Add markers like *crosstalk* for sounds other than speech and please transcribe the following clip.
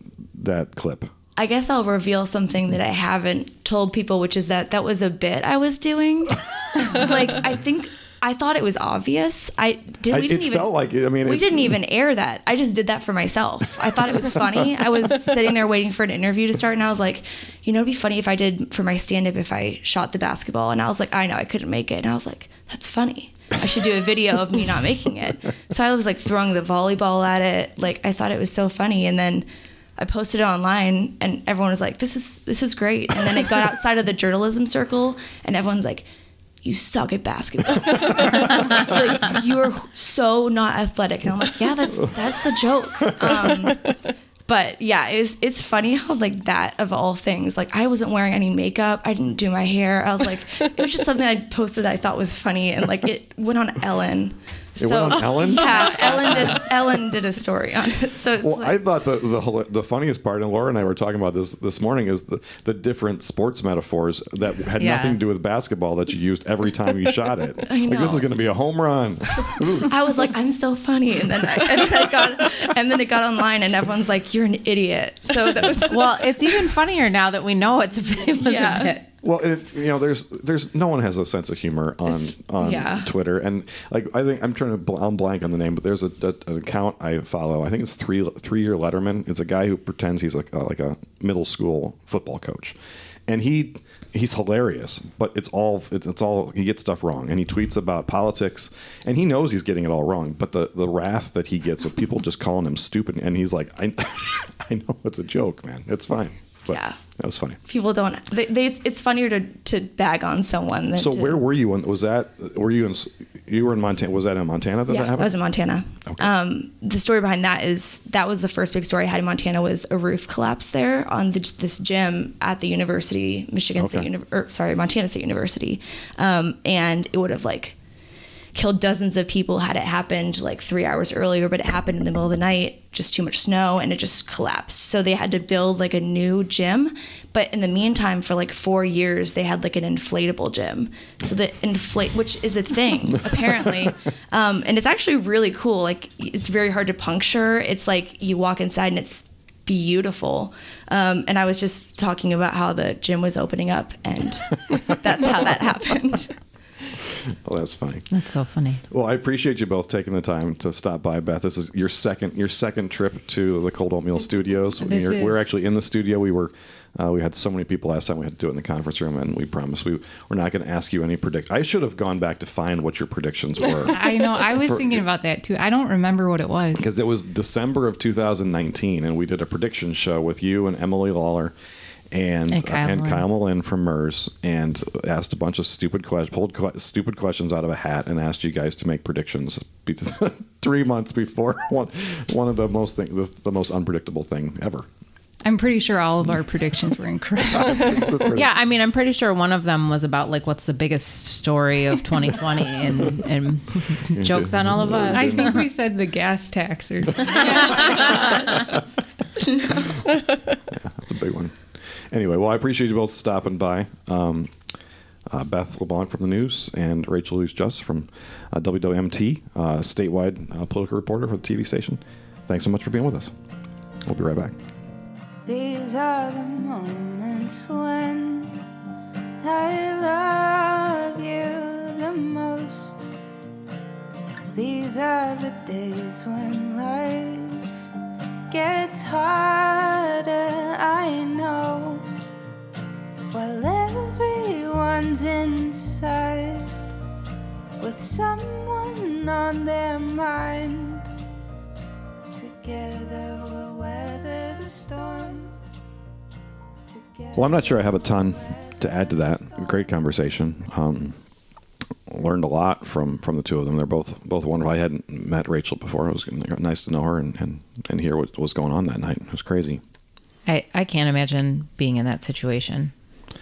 that clip. I guess I'll reveal something that I haven't told people, which is that that was a bit I was doing. *laughs* like I think I thought it was obvious. I did. I- We didn't it even. felt like it. I mean, we it- didn't even air that. I just did that for myself. I thought it was funny. I was *laughs* sitting there waiting for an interview to start, and I was like, you know, it'd be funny if I did for my stand up if I shot the basketball. And I was like, I know I couldn't make it. And I was like, that's funny. I should do a video of me not making it. So I was like throwing the volleyball at it. Like I thought it was so funny, and then. I posted it online and everyone was like, This is this is great. And then it got outside of the journalism circle and everyone's like, You suck at basketball. *laughs* like you are so not athletic. And I'm like, Yeah, that's that's the joke. Um, but yeah, it's it's funny how like that of all things, like I wasn't wearing any makeup, I didn't do my hair. I was like, it was just something I posted that I thought was funny, and like it went on Ellen. It went on Ellen? Yeah, Ellen did. Ellen did a story on it. So it's Well, like, I thought the, the the funniest part, and Laura and I were talking about this this morning, is the, the different sports metaphors that had Yeah. nothing to do with basketball that you used every time you shot it. *laughs* I Like this is going to be a home run. *laughs* I was like, I'm so funny, and then I, and then I got and then it got online, and everyone's like, you're an idiot. So that was Well, it's even funnier now that we know it's a, it was Yeah. *laughs* a bit. Well, it, you know, there's there's no one has a sense of humor on It's- on yeah. Twitter, and like I think I'm trying to bl- I'm blank on the name, but there's a, a an account I follow. I think it's three three year Letterman. It's a guy who pretends he's like a, like a middle school football coach, and he he's hilarious. But it's all it's, it's all he gets stuff wrong, and he tweets about politics, and he knows he's getting it all wrong. But the the wrath that he gets of people just calling him stupid, and he's like, I *laughs* I know it's a joke, man. It's fine. But Yeah. that was funny. people don't. They, they, it's, it's funnier to to bag on someone than So to, where were you? When was that? Were you in? You were in Montana. Was that in Montana that Yeah, that I was in Montana. Um, the story behind that is that was the first big story I had in Montana was a roof collapse there on the, this gym at the university, Michigan State, Okay. Uni- or sorry, Montana State University, um, and it would have like killed dozens of people had it happened like three hours earlier, but it happened in the middle of the night, just too much snow, and it just collapsed. So they had to build like a new gym. But in the meantime, for like four years, they had like an inflatable gym. So the inflate, which is a thing *laughs* apparently, um, and it's actually really cool. Like it's very hard to puncture. It's like you walk inside and it's beautiful. Um, and I was just talking about how the gym was opening up, and *laughs* that's how that happened. *laughs* Oh, that's funny. That's so funny. Well, I appreciate you both taking the time to stop by, Beth. This is your second your second trip to the Cold Oatmeal Studios. This We're- We're actually in the studio. We were uh, we had so many people last time. We had to do it in the conference room, and we promised we we're not going to ask you any predict. I should have gone back to find what your predictions were. *laughs* I know. I was For- thinking about that too. I don't remember what it was. because it was December of 2019, and we did a prediction show with you and Emily Lawler and And Kyle uh, and Melinn. Kyle Melinn from MIRS, and asked a bunch of stupid questions, pulled que- stupid questions out of a hat, and asked you guys to make predictions. be- *laughs* Three months before *laughs* one one of the most thing, the, the most unpredictable thing ever. I'm pretty sure all of our predictions were incorrect. *laughs* It's a pretty- Yeah, I mean, I'm pretty sure one of them was about like what's the biggest story of 2020 and, and jokes on all of us. I think we said the gas tax or something. That's a big one. Anyway, well, I appreciate you both stopping by. Um, uh, Beth LeBlanc from the news and Rachel Louise Just from uh, WWMT, uh, statewide uh, political reporter for the TV station. Thanks so much for being with us. We'll be right back. These are the moments when I love you the most. These are the days when life gets harder, I know. While everyone's inside with someone on their mind. Together we'll weather the storm. Together Well, I'm not sure I have a ton to add to that. Great conversation. Um, learned a lot from from the two of them. They're both both wonderful. I hadn't met Rachel before. It was nice to know her and, and, and hear what was going on that night. It was crazy. I, I can't imagine being in that situation.